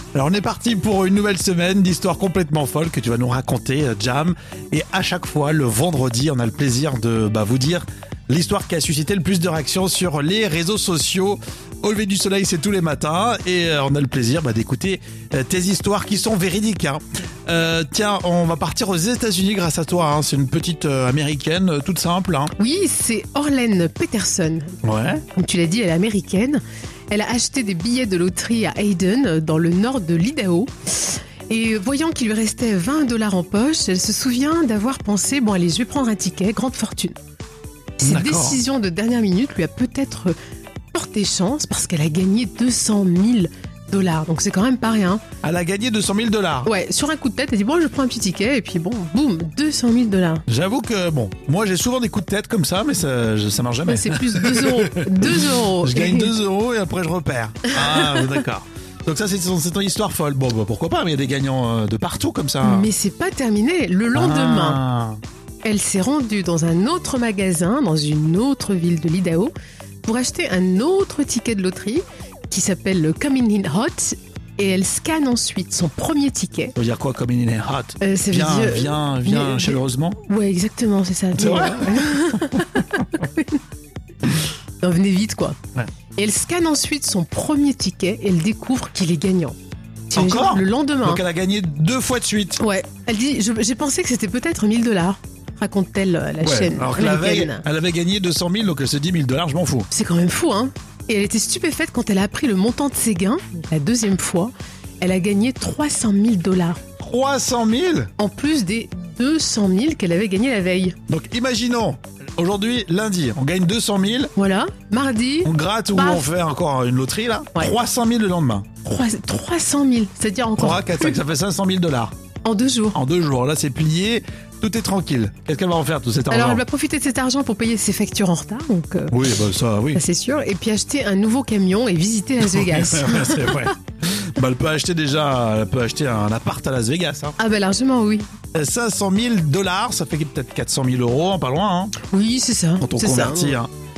Alors on est parti pour une nouvelle semaine d'histoires complètement folles que tu vas nous raconter, euh, Jam. Et à chaque fois, le vendredi, on a le plaisir de bah, vous dire l'histoire qui a suscité le plus de réactions sur les réseaux sociaux. Au lever du soleil, c'est tous les matins. Et euh, on a le plaisir bah, d'écouter euh, tes histoires qui sont véridiques. hein. Euh, tiens, on va partir aux États-Unis grâce à toi. hein. C'est une petite euh, américaine, euh, toute simple. hein. Oui, c'est Orlane Peterson. Ouais. Comme tu l'as dit, elle est américaine. Elle a acheté des billets de loterie à Hayden, euh, dans le nord de l'Idaho. Et voyant qu'il lui restait 20 dollars en poche, elle se souvient d'avoir pensé Bon, allez, je vais prendre un ticket, grande fortune. Cette D'accord. décision de dernière minute lui a peut-être porté chance parce qu'elle a gagné 200 000 dollars. Donc c'est quand même pas rien. Elle a gagné 200 000 dollars. Ouais, sur un coup de tête, elle dit Bon, je prends un petit ticket, et puis bon, boum, 200 000 dollars. J'avoue que, bon, moi j'ai souvent des coups de tête comme ça, mais ça, je- ça marche jamais. hein. C'est plus 2 euros. 2 euros. Ah ben. Je gagne Et- 2 euros et après je repère. Ah, d'accord. Donc ça, c'est son- c'est ton histoire folle. Bon, bah, pourquoi pas, mais il y a des gagnants euh, de partout comme ça. Ah. Mais c'est pas terminé. Le lendemain, elle s'est rendue dans un autre magasin, dans une autre ville de l'Idaho, pour acheter un autre ticket de loterie qui s'appelle le Coming In Hot. Et elle scanne ensuite son premier ticket. Ça veut dire quoi, comme il est hot Euh, ça veut Viens, dire- viens, viens, mais- chaleureusement. Ouais, exactement, c'est ça. C'est vrai Non, venez vite, quoi. Ouais. Et elle scanne ensuite son premier ticket et elle découvre qu'il est gagnant. T'imagines Encore Le lendemain. Donc euh, elle a gagné deux fois de suite. Ouais, elle dit je- J'ai pensé que c'était peut-être 1000 dollars, raconte-t-elle euh, la Ouais, chaîne. alors que la veille, américaine. elle avait gagné 200 000, donc elle se dit 1000 dollars, je m'en fous. C'est quand même fou, hein Et elle était stupéfaite quand elle a appris le montant de ses gains. La deuxième fois, elle a gagné 300 000 dollars, 300 000 en plus des 200 000 qu'elle avait gagné la veille. Donc imaginons, aujourd'hui, lundi, on gagne 200 000, Voilà, mardi, on gratte ou Paf. on fait encore une loterie là. Bah. Ouais. 300 000 le lendemain. trois- 300 000, c'est-à-dire 3, encore 4, 5, ça fait 500 000 dollars. en deux jours. En deux jours, là c'est plié, tout est tranquille. Qu'est-ce qu'elle va en faire tout cet argent Alors elle va profiter de cet argent pour payer ses factures en retard, donc euh, Oui, bah ça, oui. ça, c'est sûr, et puis acheter un nouveau camion et visiter Las Vegas. Ouais, c'est vrai. Bah, elle peut acheter déjà, elle peut acheter un appart à Las Vegas. Hein. ah bah largement oui. Euh, 500 000 dollars, ça fait peut-être 400 000 euros, pas loin, hein, Oui c'est ça. quand on c'est ça. convertit. hein.